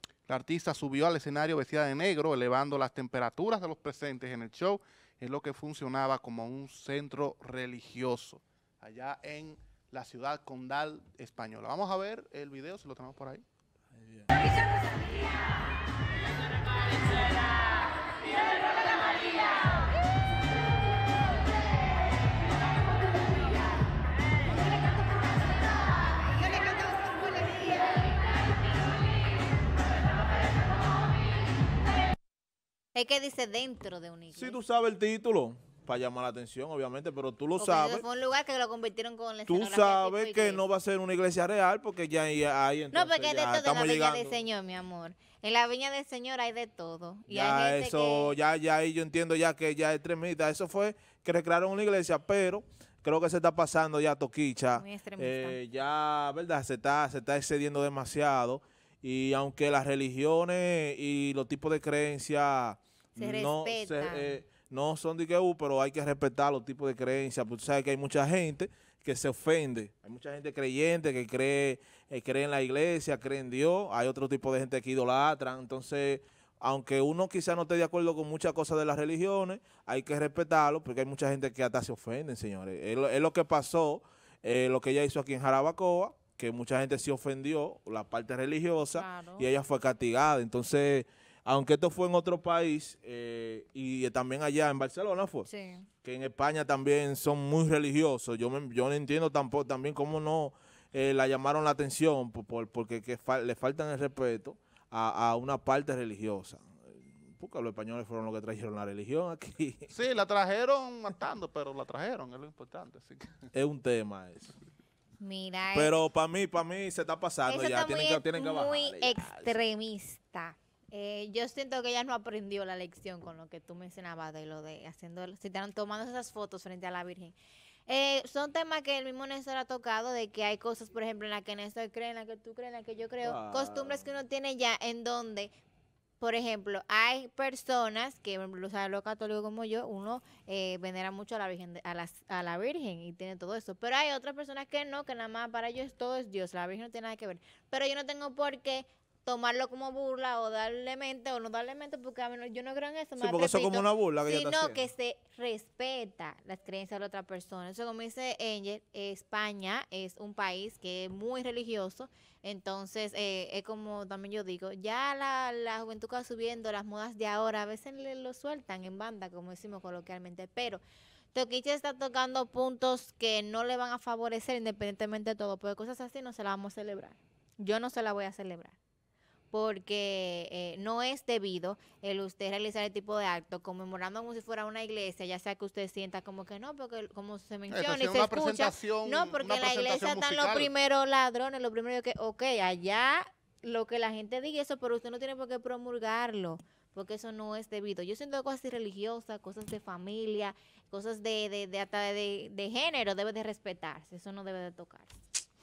La artista subió al escenario vestida de negro, elevando las temperaturas de los presentes en el show, en lo que funcionaba como un centro religioso, allá en la ciudad condal española. Vamos a ver el video, si lo tenemos por ahí. Es que dice dentro de una iglesia. Si tú sabes el título, para llamar la atención, obviamente, pero tú lo Porque sabes. Fue un lugar que lo convirtieron con la Tú sabes que no va a ser una iglesia real porque ya ahí, ahí No, entonces porque hay de todo en la viña del Señor, mi amor. En la viña del Señor hay de todo. Y ya hay gente eso, que... ya, ya ahí yo entiendo ya que ya es extremista. Eso fue que recrearon una iglesia, pero creo que se está pasando ya Toquicha. Muy extremista. Eh, ya, ¿verdad? Se está, se está excediendo demasiado. Y aunque las religiones y los tipos de creencias Se no, respetan. eh, no son de que, uh, pero hay que respetar los tipos de creencias. Porque tú sabes que hay mucha gente que se ofende. Hay mucha gente creyente que cree, eh, cree en la iglesia, cree en Dios. Hay otro tipo de gente que idolatran. Entonces, aunque uno quizá no esté de acuerdo con muchas cosas de las religiones, hay que respetarlo porque hay mucha gente que hasta se ofenden, señores. Es lo, es lo que pasó, eh, lo que ella hizo aquí en Jarabacoa, que mucha gente se ofendió, la parte religiosa, Claro. y ella fue castigada. Entonces, aunque esto fue en otro país, eh, y también allá en Barcelona fue, Sí. que en España también son muy religiosos. Yo, me- yo no entiendo tampoco también cómo no eh, la llamaron la atención, por, por- porque que le faltan el respeto a, a una parte religiosa. Porque los españoles fueron los que trajeron la religión aquí. Sí, la trajeron matando, pero la trajeron, es lo importante. Así que. es un tema eso. Mira, Pero para mí, para mí se está pasando eso ya. está Tienen muy, que, tienen que muy extremista. Eh, yo siento que ella no aprendió la lección con lo que tú mencionabas de lo de haciendo, si están tomando esas fotos frente a la Virgen. Eh, son temas que el mismo Néstor ha tocado, de que hay cosas, por ejemplo, en las que Néstor cree, en las que tú crees, en las que yo creo, costumbres que uno tiene ya en donde, por ejemplo, hay personas que, ejemplo, ¿sabes? los católicos como yo, uno eh, venera mucho a la Virgen, de- a, las- a la Virgen y tiene todo eso. Pero hay otras personas que no, que nada más para ellos todo es Dios, la Virgen no tiene nada que ver. Pero yo no tengo por qué tomarlo como burla o darle mente o no darle mente porque a mí no- yo no creo en eso. Sí, porque eso es como una burla que sino que se respeta las creencias de la otra persona. Eso como dice Angel, España es un país que es muy religioso, entonces eh, es como también yo digo, ya la, la juventud que va subiendo, las modas de ahora, a veces le, lo sueltan en banda, como decimos coloquialmente, pero Toquicha está tocando puntos que no le van a favorecer independientemente de todo, porque cosas así no se las vamos a celebrar. Yo no se la voy a celebrar porque eh, no es debido el usted realizar el tipo de acto conmemorando como si fuera una iglesia, ya sea que usted sienta como que no, porque como se menciona y se escucha, no, porque en la iglesia están los primeros ladrones, los primeros que, ok, allá lo que la gente diga eso, pero usted no tiene por qué promulgarlo, porque eso no es debido. Yo siento cosas religiosas, cosas de familia, cosas de, de, de hasta de, de género, debe de respetarse, eso no debe de tocarse.